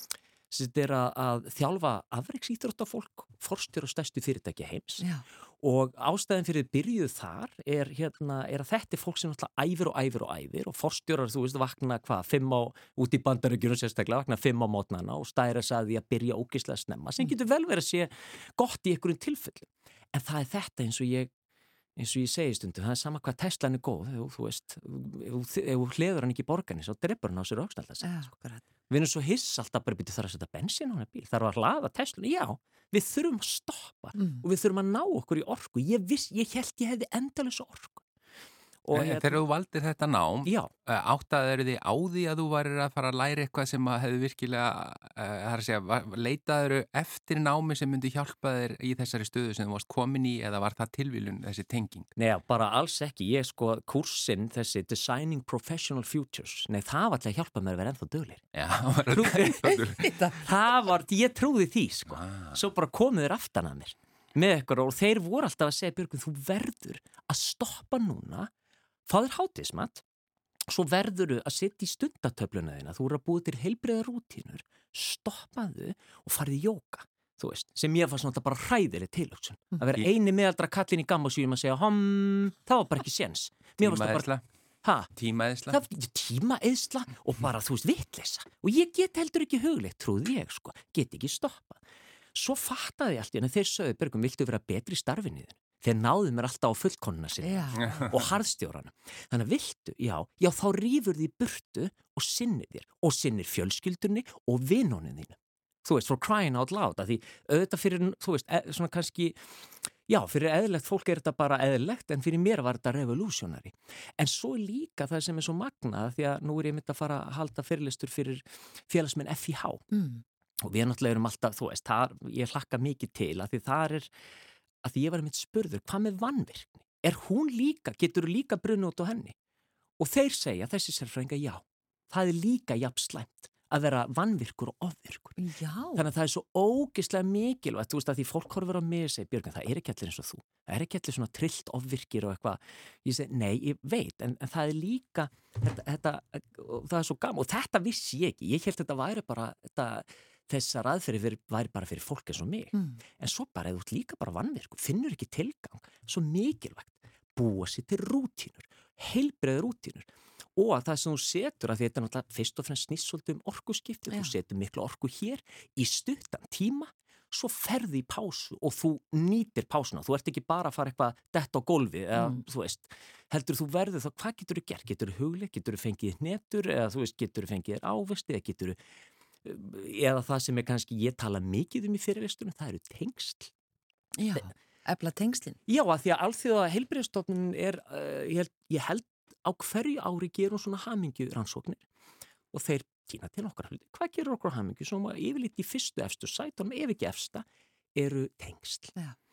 sem er að, að þjálfa afreiksýþróttafólk, forstur og stærstu fyrirtæki heims Já. og ástæðin fyrir byrjuð þar er, hérna, er að þetta er fólk sem náttúrulega æfir og æfir og æfir og forstjórar, þú veist, vakna hvað, fimm á, út í bandarögjunum sérstaklega, vakna fimm á mótnana og stæra saði að byrja ógislega snemma sem mm. getur vel verið að sé gott í einhverjum tilfelli. En það er þetta eins og ég eins og ég segi stundu, það er sama hvað Teslan er góð, þú veist, ef þú hliður hann ekki borgarni, svo dreipur hann á sér auksnald að segja, sko. Við erum svo hiss alltaf bara byrju þar að setja bensin á hann bíl, þar að hlaða Teslan, já, við þurfum að stoppa mm. og við þurfum að ná okkur í orku, ég, viss, ég held ég hefði endalins orku Hérna, þegar þú valdir þetta nám. Eh, áttaður þið á því að þú varir að fara að læra eitthvað sem að hefði virkilega, uh, segja, leitaður eftir námi sem myndi hjálpa þér í þessari stöðu sem þú varst komin í eða var það tilvílun þessi tenging? Nei, bara alls ekki. Ég sko, kursin þessi Designing Professional Futures, nei það var alltaf að hjálpa mér að vera ennþá dölir. Já, það var ennþá Það var, ég trúði því sko. Ah. Svo bara komið þér aftan að mér með eitthvað og þeir voru alltaf að segja Björgun, þú verður að stoppa núna Fáður hátismat, svo verður þau að setja í stundatöfluna þína, þú eru að búið til heilbreyða rútínur, stoppaðu og farið í jóka, þú veist, sem ég fannst náttúrulega bara hræðileg tilöksun. Að vera eini meðaldra kallin í gammasýjum að segja, hom, það var bara ekki séns. Tímaeðsla. Hæ? Tímaeðsla. Tímaeðsla og bara, þú veist, vittleysa. Og ég get heldur ekki huglegt, trúði ég, sko, get ekki stoppað. Svo fattaði allt í en þeir sögðu, Bergum, viltu vera betri í starfinni þinn? Þeir náðu mér alltaf á fullkonuna sinna og harðstjórana. Þannig að viltu, já, já þá rýfur því burtu og sinnir þér og sinnir fjölskyldunni og vinnónin þínu. Þú veist, for crying out loud, að því auðvitað fyrir, þú veist, e svona kannski, já, fyrir eðlegt fólk er þetta bara eðlegt en fyrir mér var þetta revolúsjónari. En svo líka það sem er svo magnað, því að nú er ég myndið að fara að halda fyrirlistur fyrir félagsminn FIH mm. og við náttúrulega erum alltaf, þú veist, það, ég hlakka mikið til að því það er að því ég var að mitt spurður, hvað með vannvirkni? Er hún líka, getur þú líka brunni út á henni? Og þeir segja, þessi sérfrænga, já, það er líka jafn slæmt að vera vannvirkur og ofvirkur. Já. Þannig að það er svo ógislega mikilvægt, þú veist að því fólk horfur á mig og segir, Björgun, það er ekki allir eins og þú. Það er ekki allir svona trillt ofvirkir og eitthvað. Ég segi, nei, ég veit, en, en það er líka, þetta, þetta, það er svo gaman og þetta vissi ég ekki. Ég held að þetta væri bara, þetta, þessar aðferði væri bara fyrir fólk eins og mig. Mm. En svo bara, eða ert líka bara vannvirkur, finnur ekki tilgang, svo mikilvægt, búa sér til rútínur, heilbreið rútínur og að það sem þú setur að þetta er náttúrulega fyrst og fremst snýst um orkuskipti, þú setur miklu orku hér í stuttan tíma svo ferði í pásu og þú nýtir pásuna, þú ert ekki bara að fara eitthvað dett á gólfi, eða mm. þú veist heldur þú verður þá, hvað getur þú gert getur þú hugli, getur þú fengið netur eða þú veist, getur þú fengið ávist eða getur þú eða það sem er kannski ég tala mikið um í fyrirvistunum, það eru tengsl Já, efla tengslin Já, að því að allþjóða heilbreyðstofnun er, uh, ég, held, ég held á hverju ári gerum svona hamingju rannsóknir og þeir týna til okkar. Hvað gerur okkur hamingju? Svo yfirleitt í fyrstu efstu sætunum, ef ekki efsta, eru tengsl. Ja.